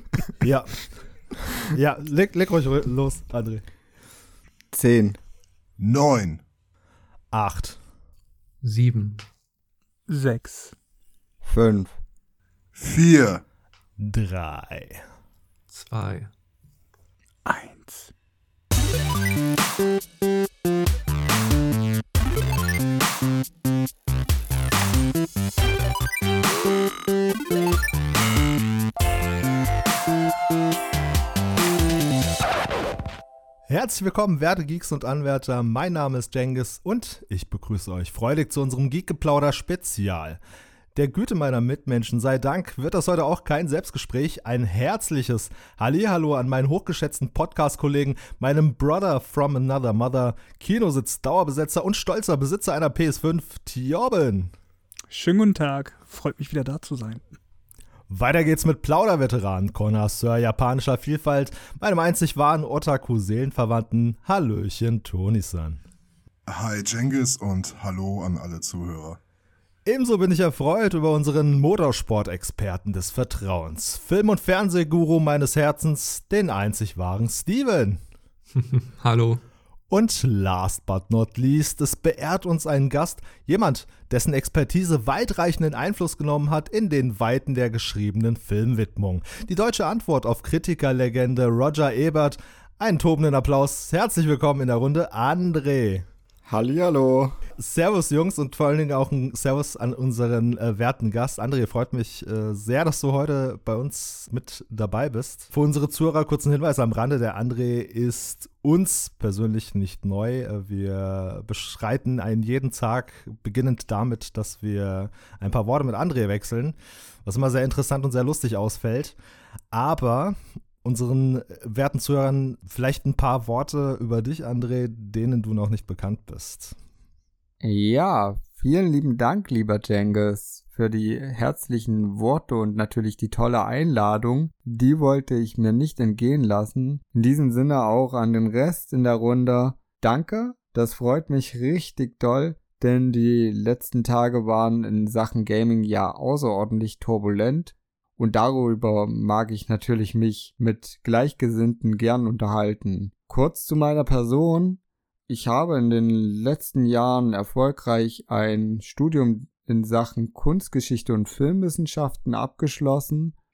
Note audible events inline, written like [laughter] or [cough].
[laughs] ja. Ja, leg, leg ruhig los, André. 10. 9. 8. 7. 6. 5. 4. 3. 2. 1. Herzlich willkommen, werte Geeks und Anwärter. Mein Name ist Jengis und ich begrüße euch freudig zu unserem Geek-Geplauder-Spezial. Der Güte meiner Mitmenschen sei Dank wird das heute auch kein Selbstgespräch. Ein herzliches Hallihallo an meinen hochgeschätzten Podcast-Kollegen, meinem Brother from Another Mother, Kinositz, Dauerbesetzer und stolzer Besitzer einer PS5, Tjobben. Schönen guten Tag. Freut mich wieder da zu sein. Weiter geht's mit Plauderveteran, Connoisseur japanischer Vielfalt, meinem einzig wahren Otaku-Seelenverwandten Hallöchen Toni-san. Hi Jengis und hallo an alle Zuhörer. Ebenso bin ich erfreut über unseren Motorsport-Experten des Vertrauens, Film- und Fernsehguru meines Herzens, den einzig wahren Steven. [laughs] Hallo. Und last but not least, es beehrt uns ein Gast, jemand, dessen Expertise weitreichenden Einfluss genommen hat in den Weiten der geschriebenen Filmwidmung. Die deutsche Antwort auf Kritikerlegende Roger Ebert. Einen tobenden Applaus. Herzlich willkommen in der Runde, André. Hallihallo. Servus Jungs und vor allen Dingen auch ein Servus an unseren äh, werten Gast. André, freut mich äh, sehr, dass du heute bei uns mit dabei bist. Für unsere Zuhörer kurzen Hinweis am Rande. Der André ist uns persönlich nicht neu. Äh, wir beschreiten einen jeden Tag, beginnend damit, dass wir ein paar Worte mit André wechseln, was immer sehr interessant und sehr lustig ausfällt. Aber unseren werten Zuhörern vielleicht ein paar Worte über dich, André, denen du noch nicht bekannt bist. Ja, vielen lieben Dank, lieber Jengis, für die herzlichen Worte und natürlich die tolle Einladung. Die wollte ich mir nicht entgehen lassen. In diesem Sinne auch an den Rest in der Runde. Danke, das freut mich richtig doll, denn die letzten Tage waren in Sachen Gaming ja außerordentlich turbulent. Und darüber mag ich natürlich mich mit Gleichgesinnten gern unterhalten. Kurz zu meiner Person. Ich habe in den letzten Jahren erfolgreich ein Studium in Sachen Kunstgeschichte und Filmwissenschaften abgeschlossen,